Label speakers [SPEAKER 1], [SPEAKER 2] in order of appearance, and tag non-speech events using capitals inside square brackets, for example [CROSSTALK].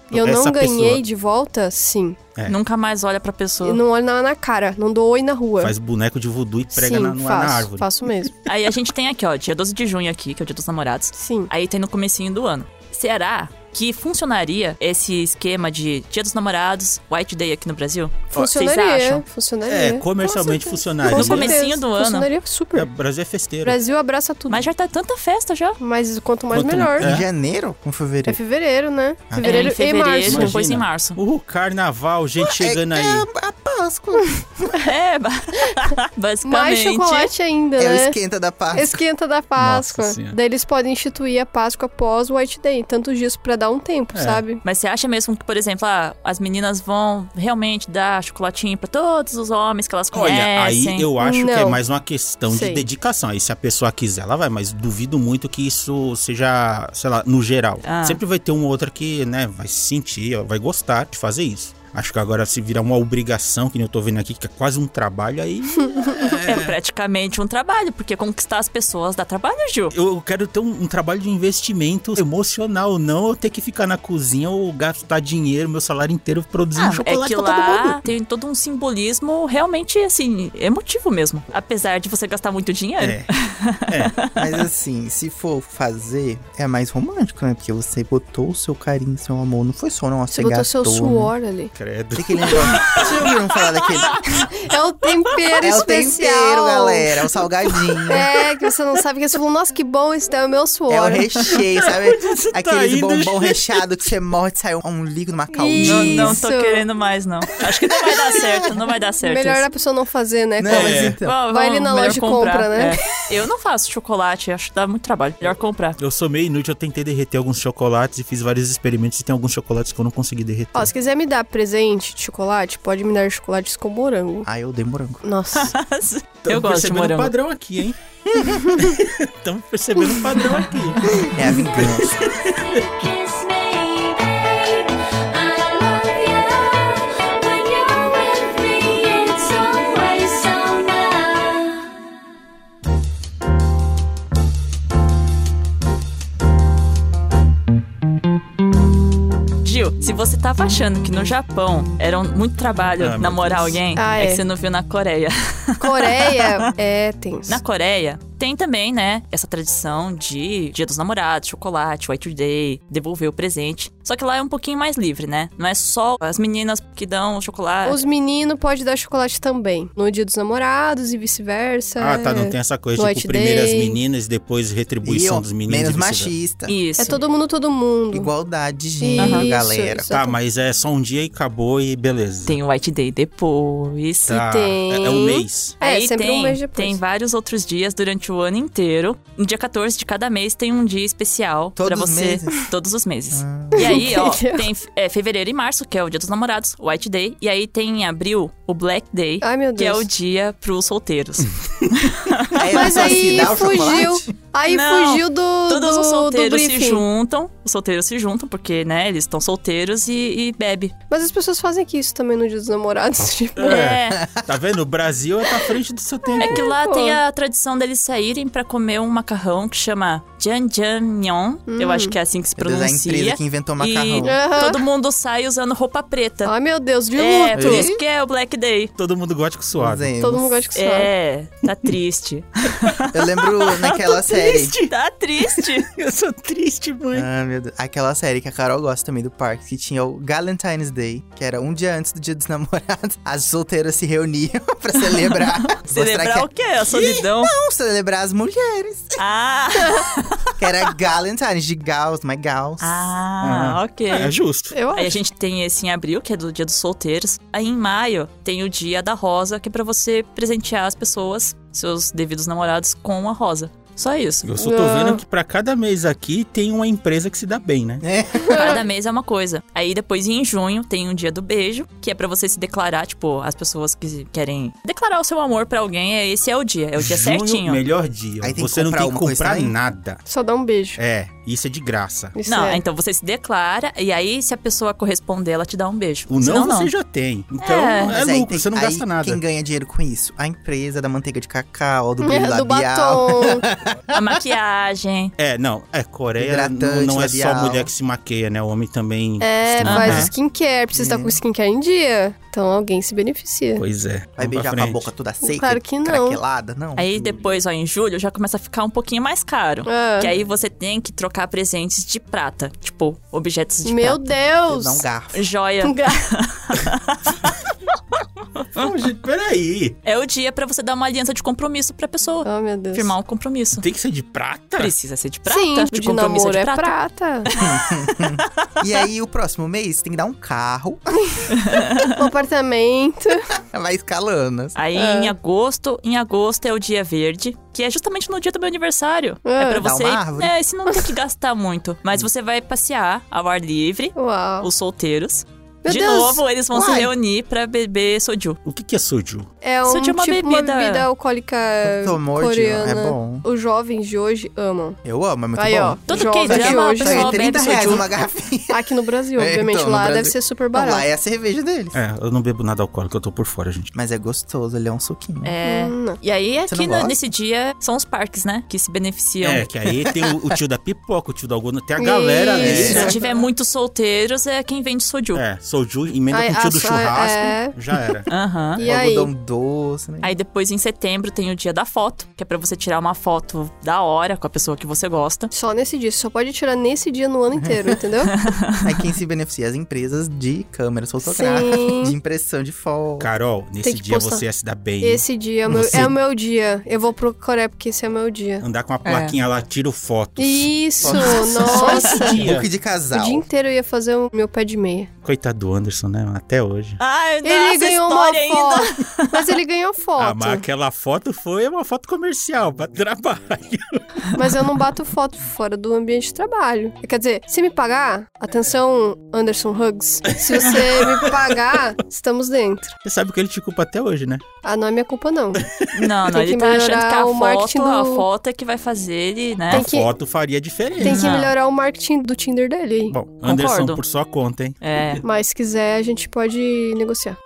[SPEAKER 1] E eu não
[SPEAKER 2] Essa
[SPEAKER 1] ganhei
[SPEAKER 2] pessoa.
[SPEAKER 1] de volta? Sim.
[SPEAKER 2] É.
[SPEAKER 3] Nunca mais olha pra pessoa.
[SPEAKER 1] E não olho na, na cara, não dou oi na rua.
[SPEAKER 2] Faz boneco de voodoo e prega
[SPEAKER 1] Sim,
[SPEAKER 2] na, na- na
[SPEAKER 1] faço,
[SPEAKER 2] árvore.
[SPEAKER 1] faço mesmo. [LAUGHS]
[SPEAKER 3] Aí a gente tem aqui, ó, dia 12 de junho aqui, que é o dia dos namorados.
[SPEAKER 1] Sim.
[SPEAKER 3] Aí tem no comecinho do ano. Será que funcionaria esse esquema de Dia dos Namorados, White Day aqui no Brasil? Vocês
[SPEAKER 1] Funcionaria.
[SPEAKER 3] acham?
[SPEAKER 1] Funcionaria.
[SPEAKER 2] É, comercialmente
[SPEAKER 1] Com certeza.
[SPEAKER 2] funcionaria.
[SPEAKER 3] No
[SPEAKER 1] Com certeza.
[SPEAKER 3] comecinho do ano.
[SPEAKER 1] Funcionaria
[SPEAKER 2] É,
[SPEAKER 1] super.
[SPEAKER 2] Brasil é festeiro.
[SPEAKER 1] Brasil abraça tudo.
[SPEAKER 3] Mas já tá tanta festa já.
[SPEAKER 1] Mas quanto mais,
[SPEAKER 2] Quanto-
[SPEAKER 1] melhor.
[SPEAKER 2] É.
[SPEAKER 4] Em janeiro? Em
[SPEAKER 1] É
[SPEAKER 4] fevereiro?
[SPEAKER 1] fevereiro, né?
[SPEAKER 4] Ah.
[SPEAKER 1] Fevereiro,
[SPEAKER 3] é, em fevereiro,
[SPEAKER 1] e março.
[SPEAKER 3] depois em
[SPEAKER 2] Imagina.
[SPEAKER 3] março.
[SPEAKER 2] Uhul, Uh, carnaval, gente chegando
[SPEAKER 4] é,
[SPEAKER 2] aí.
[SPEAKER 4] É a Páscoa.
[SPEAKER 3] É, [LAUGHS] ba-
[SPEAKER 1] [LAUGHS] Mais
[SPEAKER 3] basicamente.
[SPEAKER 1] chocolate ainda,
[SPEAKER 4] É o
[SPEAKER 1] né?
[SPEAKER 4] esquenta da Páscoa.
[SPEAKER 1] Esquenta da Páscoa.
[SPEAKER 2] Senhora.
[SPEAKER 1] Daí eles podem instituir a Páscoa após o White Day, tantos dias pra dar um tempo,
[SPEAKER 2] É.
[SPEAKER 1] sabe?
[SPEAKER 3] Mas você acha mesmo que, por exemplo, ah, as meninas vão realmente dar chocolatinho pra todos os homens que elas
[SPEAKER 2] Olha,
[SPEAKER 3] conhecem?
[SPEAKER 2] aí eu acho que é
[SPEAKER 1] Não.
[SPEAKER 2] mais uma questão
[SPEAKER 1] Sei.
[SPEAKER 2] de dedicação. Aí se a pessoa quiser, ela vai, mas duvido muito que isso seja, sei lá, no geral.
[SPEAKER 3] Ah.
[SPEAKER 2] Sempre vai ter um ou outra que, né, vai se sentir, ó, vai gostar de fazer isso. Acho que agora se virar uma obrigação, que nem eu tô vendo aqui, que é quase um trabalho, aí.
[SPEAKER 3] É praticamente um trabalho, porque conquistar as pessoas dá trabalho, Ju.
[SPEAKER 2] Eu eu quero ter um, um trabalho de investimento emocional, não eu ter que ficar na cozinha ou gastar dinheiro, meu salário inteiro produzindo
[SPEAKER 3] Ah,
[SPEAKER 2] chocolate
[SPEAKER 3] é que
[SPEAKER 2] pra todo mundo.
[SPEAKER 3] lá tem todo um simbolismo realmente, assim, emotivo mesmo. Apesar de você gastar muito dinheiro.
[SPEAKER 2] É.
[SPEAKER 4] Mas assim, se for fazer, é mais romântico, né? Porque você botou o seu carinho, seu amor. Não foi só, não.
[SPEAKER 1] Você botou seu
[SPEAKER 4] gastou,
[SPEAKER 1] suor ali.
[SPEAKER 2] Credo.
[SPEAKER 4] Né? Aquele negócio. Vocês já ouviram falar daquele?
[SPEAKER 1] É o tempero
[SPEAKER 4] [LAUGHS] É o
[SPEAKER 1] especial.
[SPEAKER 4] tempero, galera. É o salgadinho. É,
[SPEAKER 1] É, que você não sabe, que você falou, nossa, que bom, esse daí é o meu suor.
[SPEAKER 4] o recheio, sabe?
[SPEAKER 2] tá
[SPEAKER 4] Aqueles
[SPEAKER 2] indo,
[SPEAKER 4] bombom
[SPEAKER 2] gente?
[SPEAKER 4] recheado que você morde e sai um líquido, uma caldinha.
[SPEAKER 3] Não, não
[SPEAKER 1] Isso.
[SPEAKER 3] tô querendo mais, não. Acho que não vai dar certo, não vai dar certo.
[SPEAKER 1] Melhor
[SPEAKER 3] isso.
[SPEAKER 1] a pessoa não fazer, né?
[SPEAKER 4] Não,
[SPEAKER 1] Como
[SPEAKER 4] mas
[SPEAKER 2] É.
[SPEAKER 4] então.
[SPEAKER 3] Vamos-
[SPEAKER 1] Vai
[SPEAKER 3] vamos,
[SPEAKER 1] ali na
[SPEAKER 3] melhor
[SPEAKER 1] loja e compra, né?
[SPEAKER 3] É. Eu não faço chocolate, acho que dá muito trabalho. Melhor comprar.
[SPEAKER 2] Eu sou meio inútil, eu tentei derreter alguns chocolates e fiz vários experimentos e tem alguns chocolates que eu não consegui derreter.
[SPEAKER 1] Ó, se quiser me dar presente de chocolate, pode me dar chocolates com morango.
[SPEAKER 4] Ah, eu dei morango.
[SPEAKER 1] Nossa.
[SPEAKER 3] [LAUGHS]
[SPEAKER 2] Tamo
[SPEAKER 3] eu gosto de
[SPEAKER 2] percebendo
[SPEAKER 3] morango.
[SPEAKER 2] um padrão aqui,
[SPEAKER 3] [LAUGHS]
[SPEAKER 2] hein? Estamos percebendo um padrão aqui.
[SPEAKER 4] É a vingança.
[SPEAKER 2] [LAUGHS]
[SPEAKER 5] Kiss me, babe. I love you. When you're with me, it's always so nice.
[SPEAKER 3] Gil, se você tava achando que no Japão era um- muito trabalho
[SPEAKER 2] Ah, meu
[SPEAKER 3] namorar
[SPEAKER 2] Deus.
[SPEAKER 3] alguém,
[SPEAKER 1] Ah,
[SPEAKER 3] é.
[SPEAKER 1] é.
[SPEAKER 3] que você não viu na Coreia.
[SPEAKER 1] Coreia é tenso.
[SPEAKER 3] Na Coreia, tem também, né, essa tradição de Dia dos Namorados, chocolate, White Day, devolver o presente. Só que lá é um pouquinho mais livre, né? Não é só as meninas que dão o chocolate.
[SPEAKER 1] Os meninos podem dar chocolate também. No dia dos namorados e vice-versa. É,
[SPEAKER 2] Ah, tá,
[SPEAKER 3] É.
[SPEAKER 2] não tem essa coisa,
[SPEAKER 1] Noite
[SPEAKER 2] tipo, primeiro as
[SPEAKER 1] day.
[SPEAKER 2] meninas, depois
[SPEAKER 4] E,
[SPEAKER 2] retribuição
[SPEAKER 4] ó,
[SPEAKER 2] dos meninos.
[SPEAKER 4] menos
[SPEAKER 2] e vice-versa.
[SPEAKER 4] machista.
[SPEAKER 3] Isso.
[SPEAKER 1] É todo mundo, todo mundo.
[SPEAKER 4] Igualdade de gênero,
[SPEAKER 1] Isso,
[SPEAKER 4] galera.
[SPEAKER 1] isso.
[SPEAKER 2] Tá, mas é só um dia e acabou e beleza.
[SPEAKER 3] Tem o White Day depois.
[SPEAKER 2] Tá,
[SPEAKER 1] tem.
[SPEAKER 2] É, é um mês.
[SPEAKER 1] É,
[SPEAKER 3] Aí
[SPEAKER 1] sempre
[SPEAKER 3] tem,
[SPEAKER 1] um mês depois.
[SPEAKER 3] Tem vários outros dias durante o ano inteiro. No dia 14 de cada mês tem um dia especial
[SPEAKER 4] Todos
[SPEAKER 3] pra
[SPEAKER 4] os
[SPEAKER 3] você.
[SPEAKER 4] meses? Ah.
[SPEAKER 3] Todos os meses. E aí, ó,
[SPEAKER 1] [LAUGHS] Entendeu?
[SPEAKER 3] tem é, fevereiro e março, que é o dia dos namorados, White Day. E aí tem em abril o Black Day,
[SPEAKER 1] Ai, meu Deus.
[SPEAKER 3] que é o dia pros solteiros.
[SPEAKER 1] Mas
[SPEAKER 4] Aí era só
[SPEAKER 1] aí
[SPEAKER 4] assinar o
[SPEAKER 1] fugiu.
[SPEAKER 4] chocolate?
[SPEAKER 1] Aí
[SPEAKER 3] Não,
[SPEAKER 1] fugiu do,
[SPEAKER 3] Todos
[SPEAKER 1] do,
[SPEAKER 3] os
[SPEAKER 1] do
[SPEAKER 3] solteiros se
[SPEAKER 1] briefing.
[SPEAKER 3] juntam. Os solteiros se juntam, porque, né, eles estão solteiros e, e bebe.
[SPEAKER 1] Mas as pessoas fazem aqui isso também no dia dos
[SPEAKER 4] [LAUGHS]
[SPEAKER 1] namorados. Tipo,
[SPEAKER 2] É.
[SPEAKER 3] É.
[SPEAKER 2] Tá vendo? O Brasil é pra frente do seu tempo.
[SPEAKER 3] É que lá
[SPEAKER 1] pô.
[SPEAKER 3] tem a tradição deles saírem pra comer um macarrão que chama Janjangmyeon. Eu acho que é assim que se
[SPEAKER 4] Meu Deus, a
[SPEAKER 3] pronuncia.
[SPEAKER 4] empresa que inventou
[SPEAKER 3] E
[SPEAKER 4] macarrão.
[SPEAKER 1] Aham.
[SPEAKER 3] todo mundo sai usando roupa preta.
[SPEAKER 1] ai meu Deus, de
[SPEAKER 3] é,
[SPEAKER 1] luto.
[SPEAKER 3] por isso que é o Black Day.
[SPEAKER 2] Todo mundo gótico suave.
[SPEAKER 4] Fazemos.
[SPEAKER 1] Todo mundo gosta que sabe.
[SPEAKER 3] É, tá
[SPEAKER 4] [LAUGHS]
[SPEAKER 3] triste.
[SPEAKER 1] [LAUGHS]
[SPEAKER 4] Eu lembro
[SPEAKER 1] Ah,
[SPEAKER 4] naquela série.
[SPEAKER 3] tá triste.
[SPEAKER 2] Eu sou triste, mãe.
[SPEAKER 4] Ah, meu Deus. Aquela série que a Carol gosta também do parque, que tinha o Valentine's Day, que era um dia antes do dia dos [LAUGHS] namorados. As solteiras se reuniam [LAUGHS]
[SPEAKER 1] [LAUGHS]
[SPEAKER 4] pra celebrar.
[SPEAKER 3] Celebrar o
[SPEAKER 4] Mostrar que é
[SPEAKER 3] quê? A solidão?
[SPEAKER 4] não, celebrar as mulheres.
[SPEAKER 3] Ah,
[SPEAKER 4] Que era Valentine's de Gauss, my Gauss.
[SPEAKER 3] ah, ok.
[SPEAKER 2] É justo.
[SPEAKER 1] Eu
[SPEAKER 3] Aí a
[SPEAKER 1] acho.
[SPEAKER 3] gente tem esse em abril, que é do dia dos solteiros. Aí em maio tem o dia da rosa, que é pra você presentear as pessoas, seus devidos namorados, com a rosa. Só isso.
[SPEAKER 2] [LAUGHS] Eu só tô
[SPEAKER 1] Não.
[SPEAKER 2] vendo que pra cada mês aqui tem uma empresa que se dá bem, né?
[SPEAKER 4] É.
[SPEAKER 3] Cada mês é uma coisa. Aí depois em junho tem um dia do beijo, que é pra você se declarar, tipo, as pessoas que querem declarar o seu amor pra alguém, é- esse é o dia, é o dia
[SPEAKER 2] Junho,
[SPEAKER 3] certinho.
[SPEAKER 2] melhor dia.
[SPEAKER 4] Aí tem que
[SPEAKER 2] Você não
[SPEAKER 4] comprar
[SPEAKER 2] tem que
[SPEAKER 4] alguma coisa
[SPEAKER 2] comprar
[SPEAKER 4] também?
[SPEAKER 2] nada.
[SPEAKER 1] Só dá um beijo.
[SPEAKER 2] É, isso é de graça.
[SPEAKER 1] Isso
[SPEAKER 3] Não,
[SPEAKER 1] é.
[SPEAKER 3] então você se declara e aí se a pessoa corresponder, ela te dá um beijo.
[SPEAKER 2] O não
[SPEAKER 3] Senão,
[SPEAKER 2] você
[SPEAKER 3] não.
[SPEAKER 2] já tem. Então
[SPEAKER 3] É.
[SPEAKER 2] é,
[SPEAKER 4] Mas aí
[SPEAKER 2] lucro,
[SPEAKER 4] tem-
[SPEAKER 2] você não gasta
[SPEAKER 4] aí
[SPEAKER 2] nada.
[SPEAKER 4] Quem ganha dinheiro com isso? A empresa da manteiga de cacau, do brilho
[SPEAKER 1] É,
[SPEAKER 4] labial.
[SPEAKER 1] [LAUGHS] do batom.
[SPEAKER 3] A maquiagem.
[SPEAKER 2] É, não, é, Coreia
[SPEAKER 4] Hidratante,
[SPEAKER 2] não, não é só
[SPEAKER 4] labial.
[SPEAKER 2] mulher que se maqueia, né? O homem também.
[SPEAKER 1] É,
[SPEAKER 2] costuma-
[SPEAKER 3] mas-
[SPEAKER 1] faz
[SPEAKER 3] Aham.
[SPEAKER 4] Uhum.
[SPEAKER 1] skincare. Precisa estar com skincare em dia. Então alguém se beneficia.
[SPEAKER 2] Pois é.
[SPEAKER 4] Vai
[SPEAKER 2] Vamos pra
[SPEAKER 4] beijar com a
[SPEAKER 2] frente.
[SPEAKER 4] boca toda seca?
[SPEAKER 1] Claro que não.
[SPEAKER 4] Craquelada? Não.
[SPEAKER 3] Aí depois, ó, em julho, já começa a ficar um pouquinho mais caro.
[SPEAKER 1] Ah.
[SPEAKER 3] Que aí você tem que trocar presentes de prata. Tipo, objetos de
[SPEAKER 1] Meu
[SPEAKER 3] prata.
[SPEAKER 1] Deus!
[SPEAKER 4] Dá um garfo.
[SPEAKER 3] Joia.
[SPEAKER 1] Um
[SPEAKER 3] [LAUGHS]
[SPEAKER 1] gato.
[SPEAKER 2] [LAUGHS] Não, gente, peraí.
[SPEAKER 3] É o dia pra você dar uma aliança de compromisso pra pessoa.
[SPEAKER 1] Oh, meu Deus.
[SPEAKER 3] Firmar um compromisso.
[SPEAKER 2] Tem que ser de
[SPEAKER 4] Tá.
[SPEAKER 2] prata?
[SPEAKER 3] Precisa ser de prata?
[SPEAKER 1] Sim,
[SPEAKER 3] de
[SPEAKER 1] de
[SPEAKER 3] compromisso
[SPEAKER 1] namoro
[SPEAKER 3] de
[SPEAKER 1] é
[SPEAKER 3] prata?
[SPEAKER 1] prata.
[SPEAKER 4] E aí, o próximo mês, tem que dar um carro. [LAUGHS]
[SPEAKER 3] [LAUGHS]
[SPEAKER 1] um apartamento.
[SPEAKER 4] Vai escalando. assim.
[SPEAKER 3] Aí
[SPEAKER 1] É.
[SPEAKER 3] em agosto, em agosto é o dia verde, que é justamente no dia do meu aniversário.
[SPEAKER 1] Ah.
[SPEAKER 3] é pra
[SPEAKER 4] Dá
[SPEAKER 3] você.
[SPEAKER 4] uma árvore?
[SPEAKER 3] É, você não tem que gastar muito. Mas você vai passear ao ar livre,
[SPEAKER 1] Uau.
[SPEAKER 3] os solteiros.
[SPEAKER 1] Meu
[SPEAKER 3] de
[SPEAKER 1] Deus.
[SPEAKER 3] novo, eles vão se
[SPEAKER 4] Uai.
[SPEAKER 3] reunir pra beber soju.
[SPEAKER 2] O que, que é soju?
[SPEAKER 1] É um,
[SPEAKER 3] Isso de uma
[SPEAKER 1] tipo
[SPEAKER 3] bebida-
[SPEAKER 1] uma bebida alcoólica
[SPEAKER 4] Tomou de-
[SPEAKER 1] Ah, coreana.
[SPEAKER 4] é bom.
[SPEAKER 1] Os jovens de hoje amam.
[SPEAKER 4] Eu amo, é muito
[SPEAKER 1] Aí,
[SPEAKER 4] bom.
[SPEAKER 1] ó.
[SPEAKER 3] Todo
[SPEAKER 1] jovens
[SPEAKER 3] K-drama,
[SPEAKER 1] de
[SPEAKER 3] a
[SPEAKER 1] hoje.
[SPEAKER 3] pessoa-
[SPEAKER 4] Paguei 30
[SPEAKER 3] bebe
[SPEAKER 4] reais
[SPEAKER 3] soju.
[SPEAKER 4] uma garrafinha.
[SPEAKER 1] [LAUGHS] Aqui no Brasil,
[SPEAKER 4] [LAUGHS] É,
[SPEAKER 1] obviamente.
[SPEAKER 4] então, no
[SPEAKER 1] lá
[SPEAKER 4] Brasil-
[SPEAKER 1] deve ser super
[SPEAKER 4] Não,
[SPEAKER 1] barato.
[SPEAKER 4] lá é a cerveja deles.
[SPEAKER 2] É, eu não bebo nada alcoólico, eu tô por fora, gente.
[SPEAKER 4] Mas é gostoso, ele é um suquinho.
[SPEAKER 3] É.
[SPEAKER 1] Hum, não.
[SPEAKER 3] E aí,
[SPEAKER 4] Você
[SPEAKER 3] aqui
[SPEAKER 4] não
[SPEAKER 3] no-
[SPEAKER 4] gosta?
[SPEAKER 3] nesse dia, são os parques, né? Que se beneficiam.
[SPEAKER 2] É, que aí tem o, o tio da pipoca, o tio da algodão, tem a galera
[SPEAKER 4] é.
[SPEAKER 1] Isso.
[SPEAKER 2] ali.
[SPEAKER 3] Se
[SPEAKER 2] né?
[SPEAKER 3] tiver muitos solteiros, é quem vende soju. Aham.
[SPEAKER 2] É, soju, emenda
[SPEAKER 1] Aí,
[SPEAKER 2] com o tio
[SPEAKER 1] a
[SPEAKER 2] do
[SPEAKER 1] sua-
[SPEAKER 2] churrasco,
[SPEAKER 1] é.
[SPEAKER 2] já era.
[SPEAKER 1] E
[SPEAKER 4] um
[SPEAKER 1] aí?
[SPEAKER 4] algodão
[SPEAKER 1] [LAUGHS]
[SPEAKER 4] doce, né?
[SPEAKER 3] Aí depois, em setembro, tem o dia da foto, que é pra você tirar uma foto da hora com a pessoa que você
[SPEAKER 4] é-
[SPEAKER 3] gosta.
[SPEAKER 1] Só nesse dia. Você só pode tirar nesse dia no ano
[SPEAKER 4] [LAUGHS]
[SPEAKER 1] inteiro, entendeu?
[SPEAKER 4] Aí quem se beneficia? As empresas de câmeras
[SPEAKER 1] Sim.
[SPEAKER 4] [LAUGHS] fotográficas, de impressão de foto.
[SPEAKER 2] Carol, nesse
[SPEAKER 1] que
[SPEAKER 2] dia
[SPEAKER 1] postar.
[SPEAKER 2] você ia se dar bem.
[SPEAKER 1] Esse dia é o meu,
[SPEAKER 2] Você-
[SPEAKER 1] é o meu dia. Eu vou pro Coreia porque esse é o meu dia.
[SPEAKER 2] Andar com uma plaquinha lá, tiro fotos.
[SPEAKER 1] Isso,
[SPEAKER 4] Nossa.
[SPEAKER 1] nossa.
[SPEAKER 2] Dia.
[SPEAKER 4] Book de casal.
[SPEAKER 1] O dia inteiro eu ia fazer o meu pé de meia.
[SPEAKER 2] Coitado do Anderson, né? Até hoje.
[SPEAKER 3] Ai,
[SPEAKER 1] ele ganhou uma
[SPEAKER 3] história ainda.
[SPEAKER 1] foto. [LAUGHS] Mas ele ganhou
[SPEAKER 2] Ah,
[SPEAKER 1] foto.
[SPEAKER 2] mas aquela foto foi uma foto comercial, pra trabalho.
[SPEAKER 1] Mas eu não bato foto fora do ambiente de trabalho. Quer dizer, se me pagar, atenção, Anderson Hugs. Se você me pagar, estamos dentro.
[SPEAKER 2] Você sabe que ele te culpa até hoje, né?
[SPEAKER 1] Ah, não é minha culpa, não.
[SPEAKER 3] [LAUGHS] Não, não,
[SPEAKER 1] Tem
[SPEAKER 3] ele
[SPEAKER 1] que
[SPEAKER 3] tá achando que
[SPEAKER 1] melhorar
[SPEAKER 3] a
[SPEAKER 1] o
[SPEAKER 3] foto,
[SPEAKER 1] marketing
[SPEAKER 3] a
[SPEAKER 1] do-
[SPEAKER 3] foto é que vai fazer ele, né?
[SPEAKER 1] Tem
[SPEAKER 2] a
[SPEAKER 1] que-
[SPEAKER 2] foto faria diferença.
[SPEAKER 1] Tem que
[SPEAKER 3] Não.
[SPEAKER 1] melhorar o marketing do Tinder dele.
[SPEAKER 2] Bom, Anderson,
[SPEAKER 3] Concordo.
[SPEAKER 2] por sua conta, hein?
[SPEAKER 3] É.
[SPEAKER 1] Mas se quiser, a gente pode negociar.